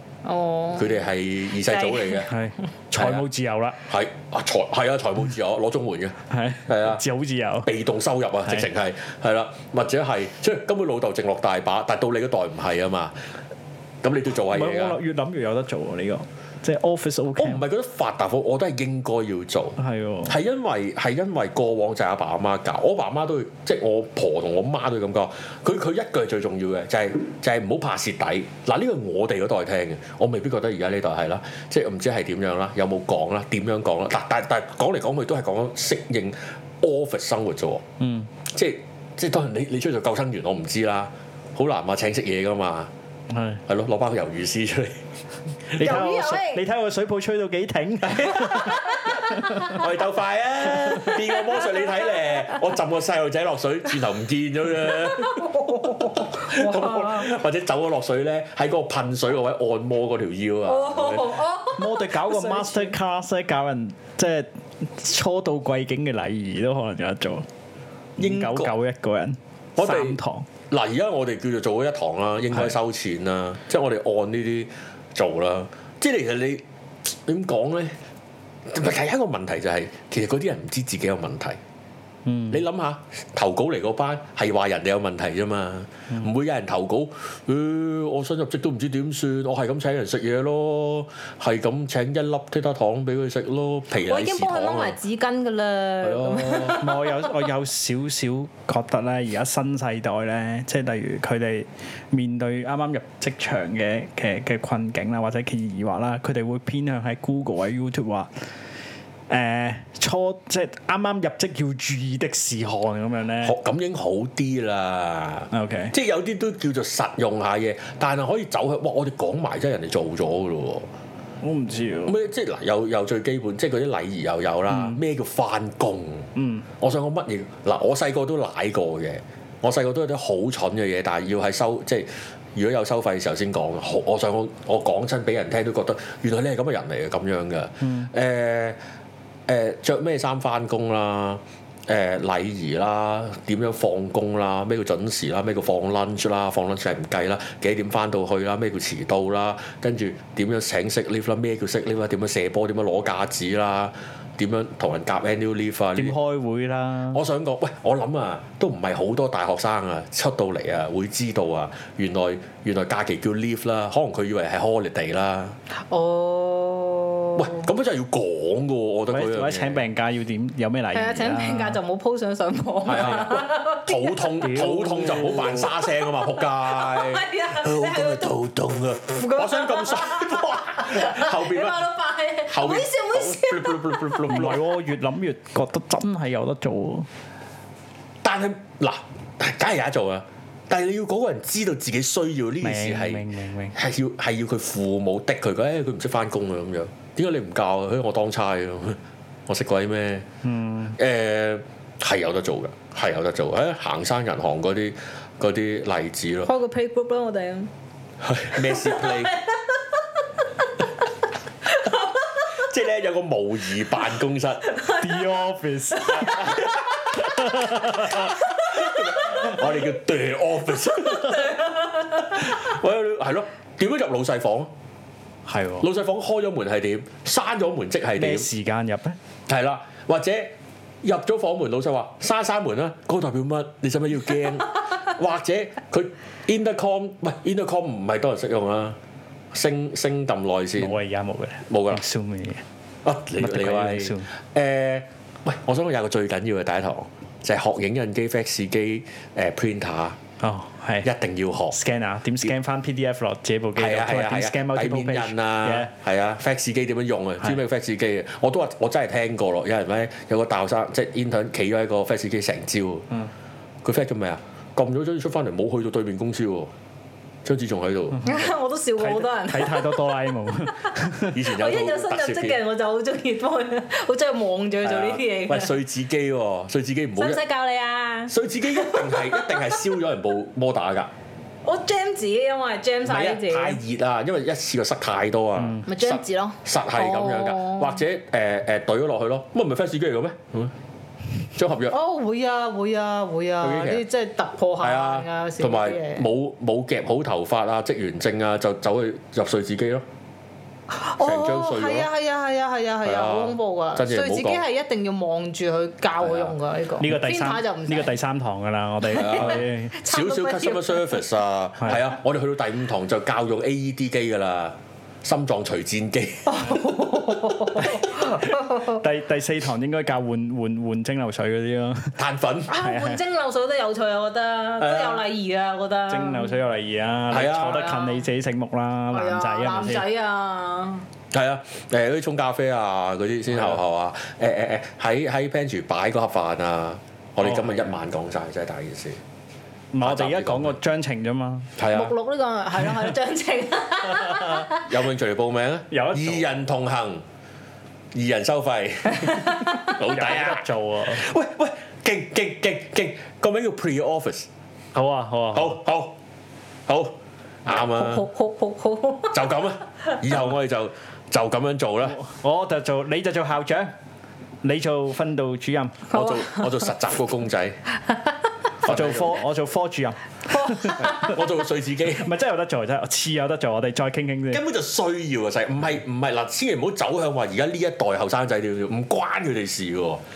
哦佢，哋係二世祖嚟嘅，係 財務自由啦，係啊財係啊財務自由攞綜援嘅。係係啊 自好自由。被動收入啊，直係情係係啦，或者係即係根本老豆剩落大把，但到你嗰代唔係啊嘛，咁你都做唔下嘢係㗎我。越諗越有得做喎呢個，即係 office O 我唔 Cam 係覺得發達好，我都係應該要做。係喎。係因為係因為過往就係阿爸阿媽教，我爸媽都會即係我婆同我媽都會咁講。佢佢一句係最重要嘅，就係、就係唔好怕蝕底。嗱呢個我哋嗰代聽嘅，我未必覺得而家呢代係啦，即係唔知係點樣啦，有冇講啦，點樣講啦。但但但講嚟講去都係講適應 office 生活啫喎。嗯，即係即係當然你你出去做救生員，我唔知啦，好難話請食嘢噶嘛，係。係咯，攞包魷魚絲出嚟，你睇有我呢水有呢你睇我水泡吹到幾 挺？我哋鬥快啊！變個魔術你睇咧，我浸個細路仔落水，轉頭唔見咗嘅，咁我或者走咗落水咧，喺嗰個噴水嗰位按摩嗰條腰啊，我哋搞個 master class 咧，教人即係初到貴境嘅禮儀都可能有得做。英國九九一個人，我哋三堂嗱而家我哋叫做做咗一堂啦，應該收錢啦，即係我哋按呢啲做啦，即係其實你點講咧？咪係一個問題就係、其實嗰啲人唔知自己有問題。嗯你諗下，投稿嚟嗰班係話人哋有問題啫嘛，嗯唔、會有人投稿。呃我想入職都唔知點算，我係咁請人食嘢咯，係咁請一粒剔打糖俾佢食咯，皮我已禮經士幫糖佢攞埋啊，紙巾㗎啦。係咯，唔係我有 我有少少覺得咧，而家新世代咧，即係例如佢哋面對啱啱入職場嘅嘅嘅困境啦，或者嘅疑惑啦，佢哋會偏向喺 Google 喺 YouTube 話誒、初即係啱啱入職要注意的事項咁樣咧。學咁已經好啲啦。 O K，即係有啲都叫做實用下嘢，但係可以走去哇！我哋講埋真係人哋做咗噶咯我唔知喎，喎。咩即係嗱又又最基本，即係嗰啲禮儀又有啦。咩、叫翻工？嗯，我想講乜嘢？嗱，我細個都舐過嘅，我細個都有啲好蠢嘅嘢，但係要係收即係如果有收費嘅時候先講。好，我想講我講親俾人聽都覺得原來你係咁嘅人嚟嘅，咁樣嘅。誒誒著呃咩衫翻工啦？誒、禮儀啦，點樣放工啦，咩叫準時啦，咩叫放 lunch 啦，放 lunch 係唔計啦，幾點翻到去啦，咩叫遲到啦，跟住點樣請 sick leave 啦，咩叫 sick leave 啦，點樣射波，點樣攞架子啦，點樣同人夾 annual leave 啊，呢啲點開會啦？我想講，喂，我諗啊，都唔係好多大學生啊，出到嚟啊，會知道啊，原來原來假期叫 leave 啦，可能佢以為係 holiday 啦。哦，喂，咁樣真係要講噶喎，我覺或得嗰者樣或者嘢請病假要點？有咩禮儀係啊，請病假就冇 po 上上網。係啊， 肚痛肚痛就唔好扮沙聲 啊嘛，仆街。係啊，好你喺今日肚度痛啊！我想咁衰， 哇後你邊乜？話到快，後唔好邊意思，唔好意思。唔 係喎，越諗越覺得真係有得做喎。但係嗱，梗係有得做啊！但係你要嗰個人知道自己需要呢件事係明明明係要係要佢父母的佢，佢誒佢唔識翻工啊咁樣，點解你唔教啊？ 佢話我當差嘅，我識鬼咩？嗯，誒係有得做嘅，係有得做。誒行山銀行嗰啲嗰啲例子咯，開個 play group 啦，我哋。咩 s play？即係咧有個模擬辦公室， The Office 我哋叫 the office。喂，係咯，點樣入老細房？啊係老喎，細房開咗門係點？閂咗門即係咩點？時間入咧？係啦，或者入咗房門，老細話閂閂門啦，嗰個代表乜？你使唔使要驚？或者佢 intercom 唔係 intercom 唔係多人識用啊，升升撳內線我而家冇嘅，冇㗎啦 Zoom 嘅嘢，啊！你乜都你鬼喂都誒笑喂，我想講有個最緊要嘅第一堂就係學影印機、fax 機、誒 printer 哦係一定要學。 scan 啊，點 scan 翻 PDF 落自己部機度，係啊同係啊埋點係 scan 啊，底面 multiple page 印啊 Yeah，係啊，fax 機點樣用啊？知咩 fax 機啊？我都話我真係聽過咯，有人咧有個大學生即係 intern 企咗喺個 fax 機成朝，嗯佢 fax 咗未啊？撳咗張出翻嚟，冇去到對面公司喎，張志仲喺度。嗯我都笑過好多人。睇太多哆啦 A 夢。以前 我有一有套新特攝入職嘅片啊人，我就好中意幫佢，好中意望住佢做呢啲嘢喂，嘅。碎紙機喎，碎紙機唔好使唔一使教你啊？碎紙機一定係一定係燒咗人部摩打㗎，我 jam 自己，因為 jam 唔 晒係啲啊自太己，熱啊，因為一次過塞太多啊，咪 jam 字咯。實係咁樣㗎，哦或者誒誒懟咗落去咯，乜唔係 fax 機 嚟嘅咩？嗯張合約。哦，會啊，會啊，會啊，有呢啲劇啲真係突破下係限㗎，啊有，時同埋啲嘢冇冇夾好頭髮啊、職員證啊，就走去入碎紙機咯。成張哦碎，咗係啊，係啊，係啊，係啊，係係啊啊，好恐怖㗎！真係唔好碎講自己係一定要望住佢教佢用㗎呢個。呢個第 Printer 三就唔呢個使第三堂㗎啦，我哋去少少 customer service 啊， 係係啊，我哋去到第五堂就教用 AED 機㗎啦，心臟除戰機。 第第四堂應該教換換換蒸餾水嗰啲咯，碳粉啊，換蒸餾水都有趣啊，我覺得都有禮儀啊，我覺得。蒸餾水有例儀啊，係你啊坐得近你自己醒目啦，係男仔啊，係男咪仔先？啊，係啊，誒嗰啲沖咖啡啊嗰啲先後後啊，誒誒誒喺喺 pantry 擺嗰盒飯啊，我哋今日一晚講晒，真係大件事。唔係我哋而家講個章程啫嘛，係啊目，錄呢個係咯係咯，啊張晴。 有冇興趣嚟報名啊？有二一組人同行，二人收費，老有底啊得！做啊！喂喂，勁勁勁勁，個名叫 Pre Office，好啊好啊，好好好啱啊，好好好好，就咁啊，以後我哋就就咁樣做啦。我就做你就做校長，你做訓導主任，我好啊做我做實習個公仔，我做科我做科主任，我做個碎紙機，唔係真係有得做真係，次有得做，我哋再傾傾先根。本就需要啊！細唔係唔係嗱，千祈唔好走向話而家呢一代後生仔點點，唔關佢哋事喎。